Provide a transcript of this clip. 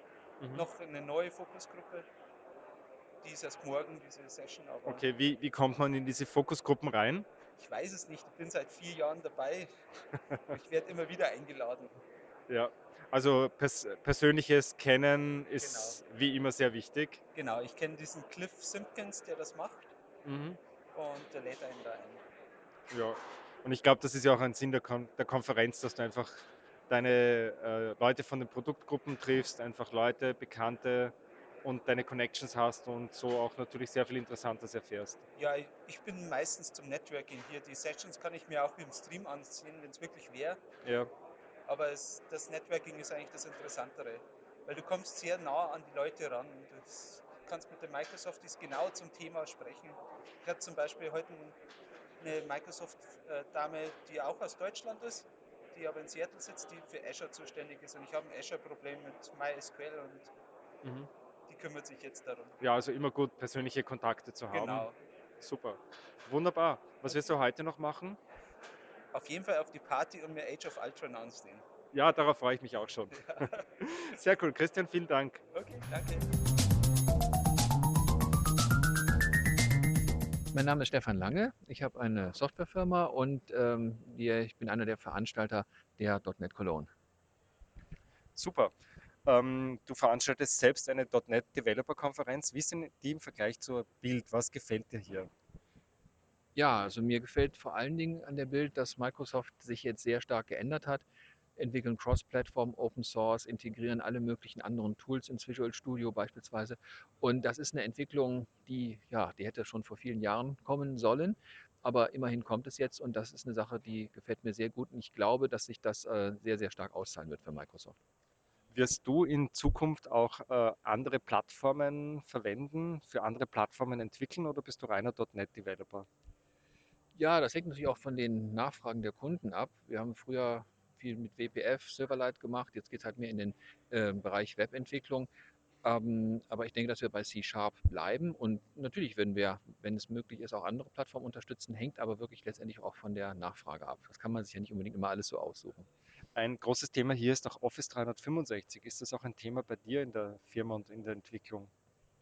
Mhm. noch eine neue Fokusgruppe. Die ist erst morgen, diese Session, aber Okay, wie, wie kommt man in diese Fokusgruppen rein? ich weiß es nicht. Ich bin seit vier Jahren dabei. ich werde immer wieder eingeladen. Ja, also pers persönliches Kennen ist wie immer sehr wichtig. Genau, ich kenne diesen Cliff Simpkins, der das macht Mhm. und der lädt einen da ein. Ja, und ich glaube, das ist ja auch ein Sinn der, Kon der Konferenz, dass du einfach deine äh, Leute von den Produktgruppen triffst, einfach Leute, Bekannte und deine Connections hast und so auch natürlich sehr viel Interessantes erfährst. Ja, ich- ich bin meistens zum Networking hier. Die Sessions kann ich mir auch im Stream ansehen, wenn es wirklich wäre. Ja, Aber es, das Networking ist eigentlich das Interessantere, weil du kommst sehr nah an die Leute ran. Du kannst mit den Microsofties genau zum Thema sprechen. Ich hatte zum Beispiel heute eine Microsoft-Dame, die auch aus Deutschland ist, die aber in Seattle sitzt, die für Azure zuständig ist. Und ich habe ein Azure-Problem mit MySQL und mhm. die kümmert sich jetzt darum. ja, also immer gut, persönliche Kontakte zu haben. Genau. Super. Wunderbar. Was wirst du heute noch machen? Auf jeden Fall auf die Party und mir Age of Ultron ansehen. Ja, darauf freue ich mich auch schon. Sehr cool. Christian, vielen Dank. Okay, danke. Mein Name ist Stefan Lange. Ich habe eine Softwarefirma und ähm, wir, ich bin einer der Veranstalter der .NET Cologne. Super. Ähm, du veranstaltest selbst eine .NET Developer Konferenz. Wie ist denn die im Vergleich zur Bild? Was gefällt dir hier? Ja, also mir gefällt vor allen Dingen an der Bild, dass Microsoft sich jetzt sehr stark geändert hat. Entwickeln Cross-Plattform, Open Source, integrieren alle möglichen anderen Tools ins Visual Studio beispielsweise. Und das ist eine Entwicklung, die, ja, die hätte schon vor vielen Jahren kommen sollen. Aber immerhin kommt es jetzt und das ist eine Sache, die gefällt mir sehr gut. Und ich glaube, dass sich das äh, sehr, sehr stark auszahlen wird für Microsoft. Wirst du in Zukunft auch äh, andere Plattformen verwenden, für andere Plattformen entwickeln oder bist du reiner .NET Developer? Ja, das hängt natürlich auch von den Nachfragen der Kunden ab. Wir haben früher viel mit WPF, Silverlight gemacht. Jetzt geht es halt mehr in den äh, Bereich Webentwicklung. Ähm, aber ich denke, dass wir bei C-Sharp bleiben. Und natürlich werden wir, wenn es möglich ist, auch andere Plattformen unterstützen. Hängt aber wirklich letztendlich auch von der Nachfrage ab. Das kann man sich ja nicht unbedingt immer alles so aussuchen. Ein großes Thema hier ist auch Office 365. Ist das auch ein Thema bei dir in der Firma und in der Entwicklung?